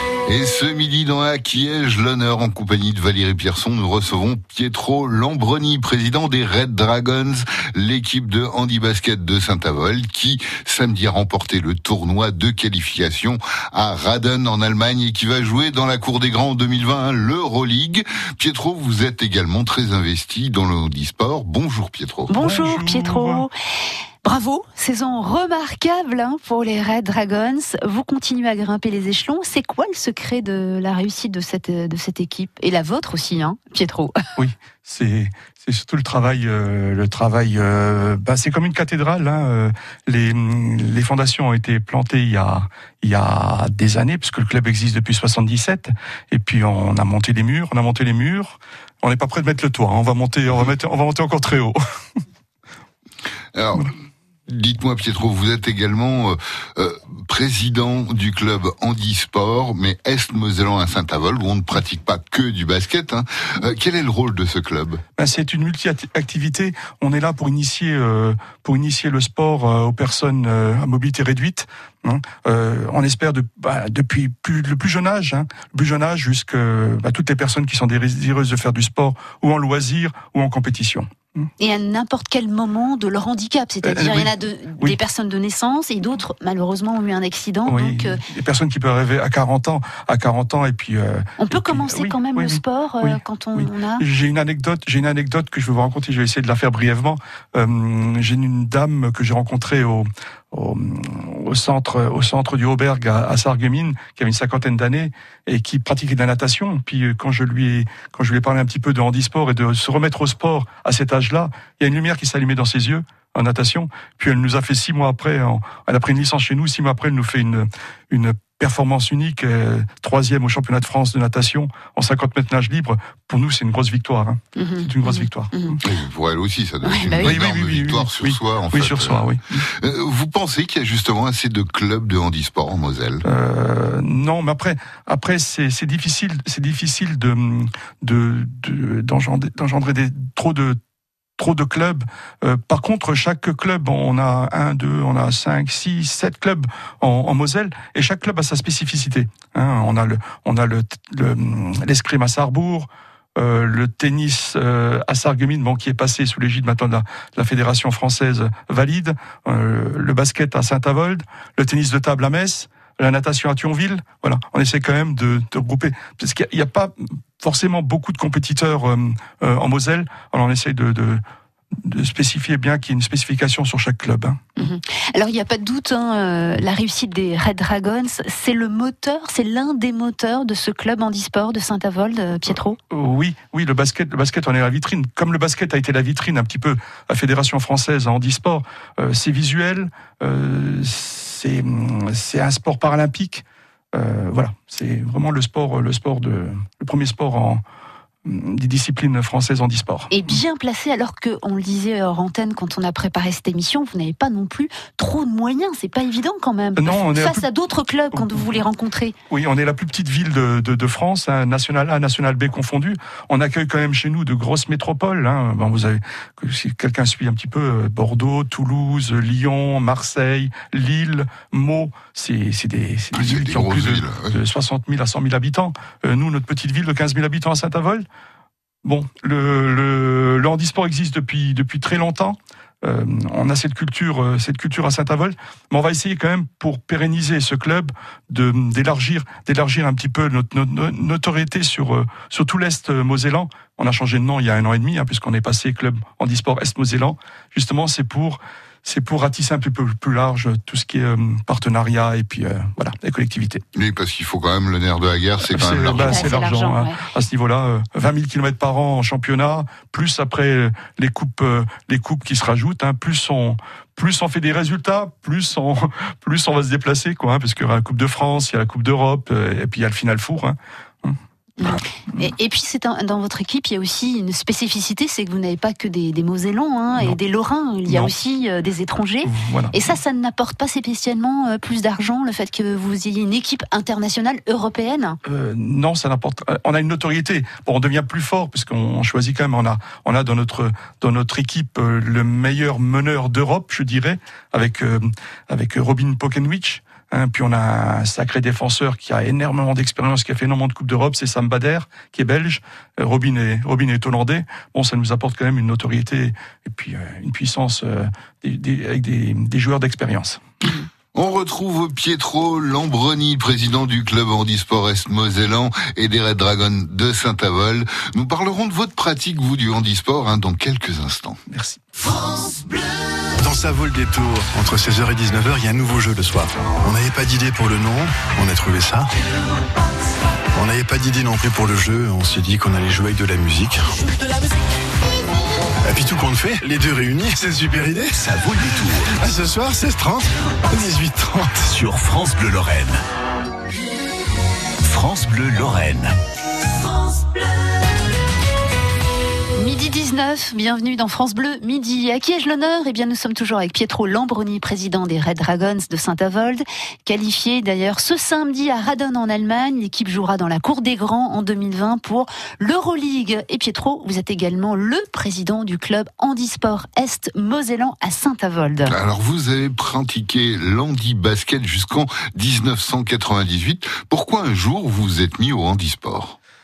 Et ce midi dans la Kiège, l'honneur en compagnie de Valérie Pierson, nous recevons Pietro Lambroni, président des Red Dragons, l'équipe de handi basket de Saint-Avold, qui samedi a remporté le tournoi de qualification à Raden en Allemagne et qui va jouer dans la Cour des Grands en 2020 l'Euroleague. Pietro, vous êtes également très investi dans le handisport. Bonjour Pietro. Bonjour, Bonjour. Pietro. Bravo, saison remarquable hein, pour les Red Dragons. Vous continuez à grimper les échelons. C'est quoi le secret de la réussite de cette, de cette équipe? Et la vôtre aussi, hein, Pietro? Oui, c'est c'est surtout le travail, euh, le travail. euh, bah, c'est comme une cathédrale. Hein, euh, les les fondations ont été plantées il y a il y a des années, puisque le club existe depuis 77. Et puis on a monté les murs, on a monté les murs. On n'est pas prêt de mettre le toit. hein. On va monter, on va mettre, on va monter encore très haut. Alors, dites-moi Pietro, vous êtes également euh, euh, président du club handisport, mais Est-Mosellan à Saint-Avold, où on ne pratique pas que du basket. Hein. Euh, quel est le rôle de ce club? Ben, c'est une multi-activité. On est là pour initier, euh, pour initier le sport euh, aux personnes à mobilité réduite. hein. On espère de, bah, depuis plus, le plus jeune âge, hein, le plus jeune âge jusqu'à bah, toutes les personnes qui sont désireuses de faire du sport ou en loisir ou en compétition. Et à n'importe quel moment de leur handicap. C'est-à-dire, Euh, il y en a de- Oui. des personnes de naissance et d'autres, malheureusement, ont eu un accident. Oui, Donc, euh, des personnes qui peuvent rêver à 40 ans, à 40 ans et puis. euh, on peut puis, commencer quand même le sport euh, quand on, a. J'ai une anecdote, j'ai une anecdote que je vais vous raconter. Je vais essayer de la faire brièvement. J'ai une dame que j'ai rencontrée au, au, au centre, au centre du Auberg à, à Sarreguemines, qui avait une cinquantaine d'années et qui pratiquait de la natation. Puis euh, quand je lui ai, quand je lui ai parlé un petit peu de handisport et de se remettre au sport à cet âge-là, il y a une lumière qui s'allumait dans ses yeux en natation. Puis elle nous a fait six mois après, elle a pris une licence chez nous. Six mois après, elle nous fait une, une performance unique, euh, troisième au championnat de France de natation en 50 mètres nage libre. Pour nous, c'est une grosse victoire. hein. Mhm. C'est une grosse Mhm. victoire. Oui, Pour elle aussi, ça doit être une oui. énorme Oui, oui, oui, oui, victoire oui, sur oui. soi. En Oui, fait. sur soi, oui. Euh, vous pensez qu'il y a justement assez de clubs de handisport en Moselle? Euh, non, mais après, après c'est c'est difficile, c'est difficile de de de- d'engendrer d'engendrer des trop de trop de clubs. Euh, par contre, chaque club, on a un, deux, on a cinq, six, sept clubs en, Moselle, et chaque club a sa spécificité. Hein, on a le, on a le le- l'escrime à Sarrebourg. euh, le tennis euh, à Sarreguemines, bon, qui est passé sous l'égide maintenant de la, de la fédération française valide, euh, le basket à Saint-Avold, le tennis de table à Metz, la natation à Thionville. Voilà, on essaie quand même de, de regrouper parce qu'il n'y a, pas forcément beaucoup de compétiteurs euh, euh, en Moselle. Alors on essaie de, de, de spécifier bien qu'il y ait une spécification sur chaque club. hein. Alors, il n'y a pas de doute, hein, euh, la réussite des Red Dragons, c'est le moteur, c'est l'un des moteurs de ce club handisport de Saint-Avold, euh, Pietro? Euh, Oui, oui, le basket, le basket, on est la vitrine. Comme le basket a été la vitrine un petit peu à Fédération française en handisport, euh, c'est visuel, euh, c'est c'est un sport paralympique. Euh, voilà, c'est vraiment le sport, le sport de, le premier sport en des disciplines françaises handisport. Et bien placé, alors que, on le disait hors antenne quand on a préparé cette émission, vous n'avez pas non plus trop de moyens. C'est pas évident quand même. Non, on est Face plus- à d'autres clubs quand vous les rencontrez. Oui, on est la plus petite ville de, de, de France, hein, national A, national B confondu. On accueille quand même chez nous de grosses métropoles. Hein. Bon, vous avez, que si quelqu'un suit un petit peu, euh, Bordeaux, Toulouse, Lyon, Marseille, Lille, Meaux, c'est c'est des, c'est des Ah, c'est villes des qui ont plus grosses de, villes, ouais. de 60 000 à 100 000 habitants. Euh, nous, notre petite ville de 15 000 habitants à Saint-Avold. Bon, le, le, handisport existe depuis depuis très longtemps. Euh, on a cette culture, euh, cette culture à Saint-Avold, mais on va essayer quand même pour pérenniser ce club d'élargir, d'élargir un petit peu notre, notre- notoriété sur euh, sur tout l'est mosellan. On a changé de nom il y a un an et demi, hein, puisqu'on est passé club handisport est mosellan. Justement, c'est pour c'est pour ratisser un peu plus, large tout ce qui est euh, partenariat et puis euh, voilà les collectivités. Oui, parce qu'il faut quand même le nerf de la guerre, c'est quand même l'argent. bah, c'est l'argent. l'argent, hein. ouais. À ce niveau-là, euh, 20 000 km par an en championnat, plus après euh, les coupes, euh, les coupes qui se rajoutent, hein, plus on, plus on fait des résultats, plus on, plus on va se déplacer, quoi, hein, parce qu'il y aura la Coupe de France, il y a la Coupe d'Europe, euh, et puis il y a le Final Four. Hein. Et, et puis c'est dans votre équipe, il y a aussi une spécificité, c'est que vous n'avez pas que des, des Mosellans hein, et des Lorrains, il y a Non. aussi euh, des étrangers. Voilà. Et ça, ça n'apporte pas spécialement euh, plus d'argent, le fait que vous ayez une équipe internationale européenne Euh, non, ça n'importe. euh, On a une notoriété. Bon, on devient plus fort puisqu'on choisit quand même. On a, on a dans notre dans notre équipe euh, le meilleur meneur d'Europe, je dirais, avec euh, avec Robin Pokenwich. Hein, puis on a un sacré défenseur qui a énormément d'expérience, qui a fait énormément de coupes d'Europe, c'est Sam Bader, qui est belge. Euh, Robin est Robin est hollandais. Bon, ça nous apporte quand même une notoriété et puis euh, une puissance euh, des- des- avec des, des joueurs d'expérience. On retrouve Pietro Lambroni, président du club handisport Est-Mosellan et des Red Dragons de Saint-Avold. Nous parlerons de votre pratique, vous, du handisport, hein, dans quelques instants. Merci. Dans sa vol des tours, entre 16h et 19h, il y a un nouveau jeu le soir. On n'avait pas d'idée pour le nom, on a trouvé ça. On n'avait pas d'idée non plus pour le jeu, on s'est dit qu'on allait jouer avec de la musique. Et puis tout compte fait, les deux réunis, c'est une super idée. Ça vaut le détour À ce soir, 16h30, 18h30. sur France Bleu Lorraine. France Bleu Lorraine. Midi 19, bienvenue dans France Bleu, midi. À qui ai-je l'honneur? Eh bien, nous sommes toujours avec Pietro Lambroni, président des Red Dragons de Saint-Avold, qualifié d'ailleurs ce samedi à Radon en Allemagne. L'équipe jouera dans la Cour des Grands en 2020 pour l'Euroleague. Et Pietro, vous êtes également le président du club Handisport Est Mosellan à Saint-Avold. Alors, vous avez pratiqué l'handi basket jusqu'en 1998. Pourquoi un jour vous vous êtes mis au handisport?